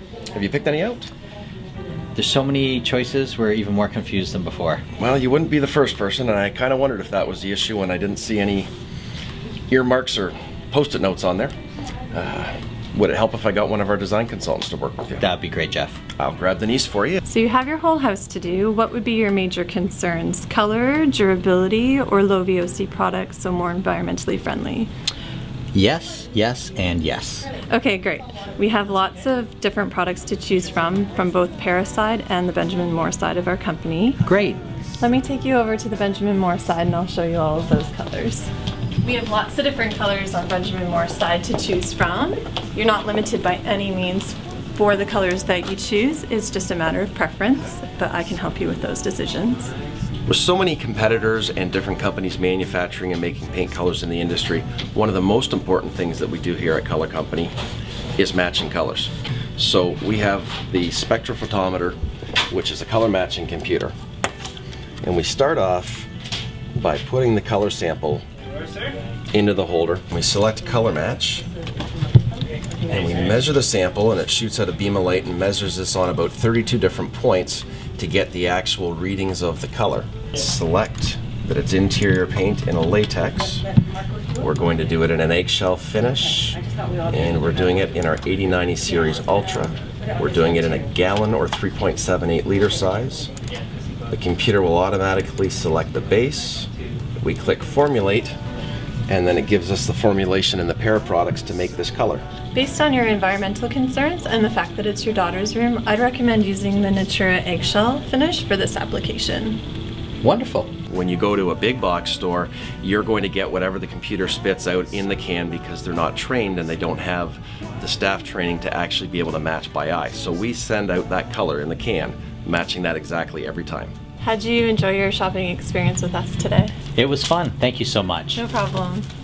Have you picked any out? There's so many choices, we're even more confused than before. Well, you wouldn't be the first person, and I kind of wondered if that was the issue when I didn't see any earmarks or post-it notes on there. Uh, would it help if I got one of our design consultants to work with you? That'd be great, Jeff. I'll grab Denise for you. So you have your whole house to do. What would be your major concerns? Color, durability, or low VOC products, so more environmentally friendly? Yes, yes, and yes. Okay, great. We have lots of different products to choose from, from both Para side and the Benjamin Moore side of our company. Great. Let me take you over to the Benjamin Moore side and I'll show you all of those colors. We have lots of different colors on Benjamin Moore side to choose from. You're not limited by any means for the colors that you choose. It's just a matter of preference, but I can help you with those decisions. With so many competitors and different companies manufacturing and making paint colors in the industry, one of the most important things that we do here at Color Company is matching colors. So we have the spectrophotometer, which is a color matching computer. And we start off by putting the color sample into the holder. We select color match and we measure the sample and it shoots out a beam of light and measures this on about 32 different points to get the actual readings of the color. Select that it's interior paint in a latex. We're going to do it in an eggshell finish and we're doing it in our 8090 series Ultra. We're doing it in a gallon or 3.78 liter size. The computer will automatically select the base. We click formulate and then it gives us the formulation and the pair of products to make this color. Based on your environmental concerns and the fact that it's your daughter's room, I'd recommend using the Natura eggshell finish for this application. Wonderful. When you go to a big box store, you're going to get whatever the computer spits out in the can because they're not trained and they don't have the staff training to actually be able to match by eye. So we send out that color in the can, matching that exactly every time. How'd you enjoy your shopping experience with us today? It was fun. Thank you so much. No problem.